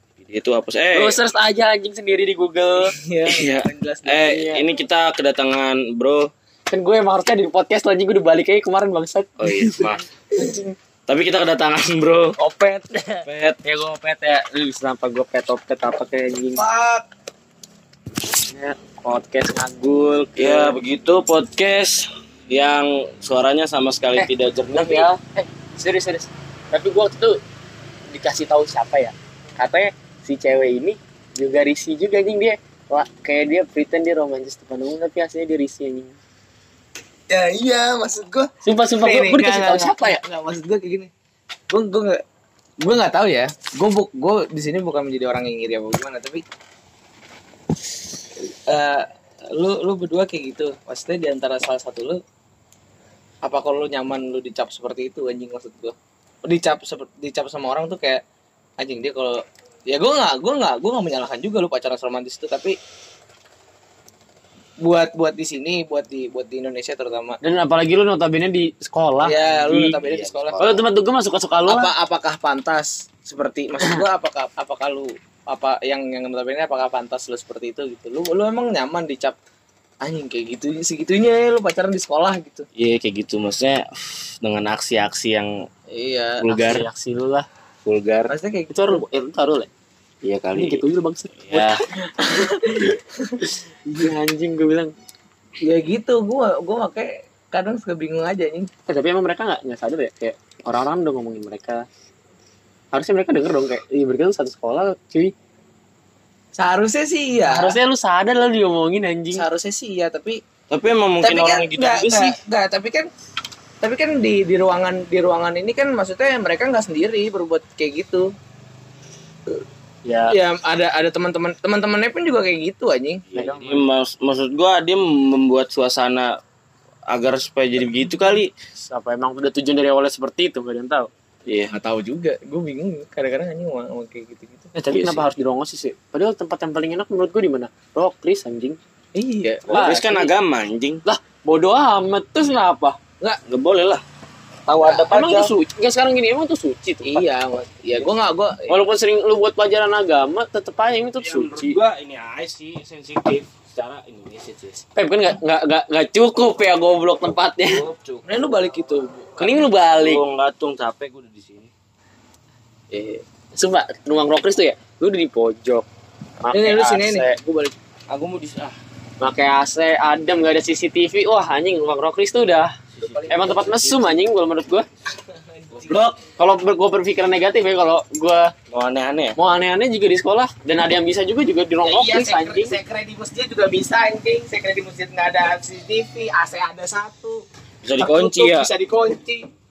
Itu apa sih? Eh, Lu search aja anjing sendiri di Google. Iya. yang jelas eh dunia. ini kita kedatangan bro. Kan gue emang harusnya di podcast lo anjing gue udah balik aja kemarin bangsat. Oh iya, maaf. Tapi kita kedatangan bro. Opet. Pet. ya gue opet ya. Lu kenapa gue pet opet apa kayak anjing. Ya, podcast ngagul. Ya Iya. begitu podcast yang suaranya sama sekali Eh, tidak jernih. Tapi ya, eh serius serius. Tapi gue waktu itu dikasih tahu siapa ya? Katanya si cewek ini juga risih juga anjing dia. Wah, kayak dia pretend dia romantis depan umum tapi aslinya dia risih anjing. Ya iya maksud gua Sumpah sumpah gue Nih, nih, gue dikasih nggak, tahu nggak, siapa ya? nggak maksud gua kayak gini. Gua gua nggak gua nggak tahu ya. Gua bu, gua di sini bukan menjadi orang yang iri apa gimana tapi eh lu lu berdua kayak gitu. Maksudnya di antara salah satu lu apa kalau lu nyaman lu dicap seperti itu anjing maksud gua. Dicap seperti dicap sama orang tuh kayak anjing dia kalau ya gua nggak gua nggak gua nggak menyalahkan juga lu pacaran romantis itu tapi buat buat di sini buat di buat di Indonesia terutama Dan apalagi lu notabene di sekolah. Iya, lu anjing. notabene di sekolah. Kalau Oh, tempat gue masuk suka suka lu apa lah. apakah pantas seperti maksud gua apakah apakah lu apa yang yang notabene apakah pantas lu seperti itu gitu. Lu lu emang nyaman dicap anjing kayak gitu segitunya ya lu pacaran di sekolah gitu. Iya kayak gitu maksudnya dengan aksi-aksi yang Iya. vulgar, Reaksi lu lah. vulgar. Maksudnya kayak gitu. Itu harus itu harus lah. Iya Ini kali. gitu lu bangsat. Ya, Iya anjing gue bilang. Ya gitu gua gua makanya kadang suka bingung aja anjing. Eh, tapi emang mereka nggak nggak sadar ya kayak orang-orang udah ngomongin mereka harusnya mereka denger dong kayak iya berarti lu satu sekolah cuy Seharusnya sih iya. harusnya lu sadar lah diomongin anjing Seharusnya sih iya, tapi tapi emang mungkin tapi kan orang gitu enggak, juga sih. enggak, enggak, tapi kan tapi kan di di ruangan di ruangan ini kan maksudnya mereka nggak sendiri berbuat kayak gitu. ya ya ada ada teman-teman teman-temannya pun juga kayak gitu anjing Ya, jadi mas- maksud gua dia membuat suasana agar supaya jadi begitu kali. apa emang udah tujuan dari awalnya seperti itu gak ada yang tahu Iya. nggak tahu juga gue bingung kadang-kadang anjing mau, mau kayak gitu gitu eh, tapi Iya kenapa sih. harus dirongos sih padahal tempat yang paling enak menurut gue di mana rock Chris anjing iya Wah, Terus kan agama anjing. lah bodoh amat terus kenapa Gak boleh lah. tahu ada emang itu suci nggak sekarang gini emang itu suci tuh iya mas- iya gue nggak gue walaupun sering lu buat pelajaran agama tetep aja ini Iya, tetep suci gua ini aja sih sensitif secara Indonesia sih. Pep kan nggak nggak nggak nggak cukup ya goblok tempatnya Cukup. nah lu balik itu Mending lu balik Gua ngatung capek gua udah di sini. Eh, Iya. Sumpah, nuang rockers tuh ya, lu udah di pojok. Pakai ini lu AC, sini nih gue balik Aku mau di ah. pakai AC, adem, gak ada CCTV. Wah, anjing, nuang rockers tuh udah emang tempat mesum gitu. anjing kalau menurut gua. Blok. Kalau ber, gua berpikiran negatif ya kalau gua Mau aneh-aneh ya? mau aneh-aneh juga di sekolah dan ada yang bisa juga juga Iya, di nuang rockers Oh, anjing. Iya, sekre di masjid juga bisa anjing sekre di masjid nggak ada CCTv AC ada satu Bisa dikunci ya. dikunci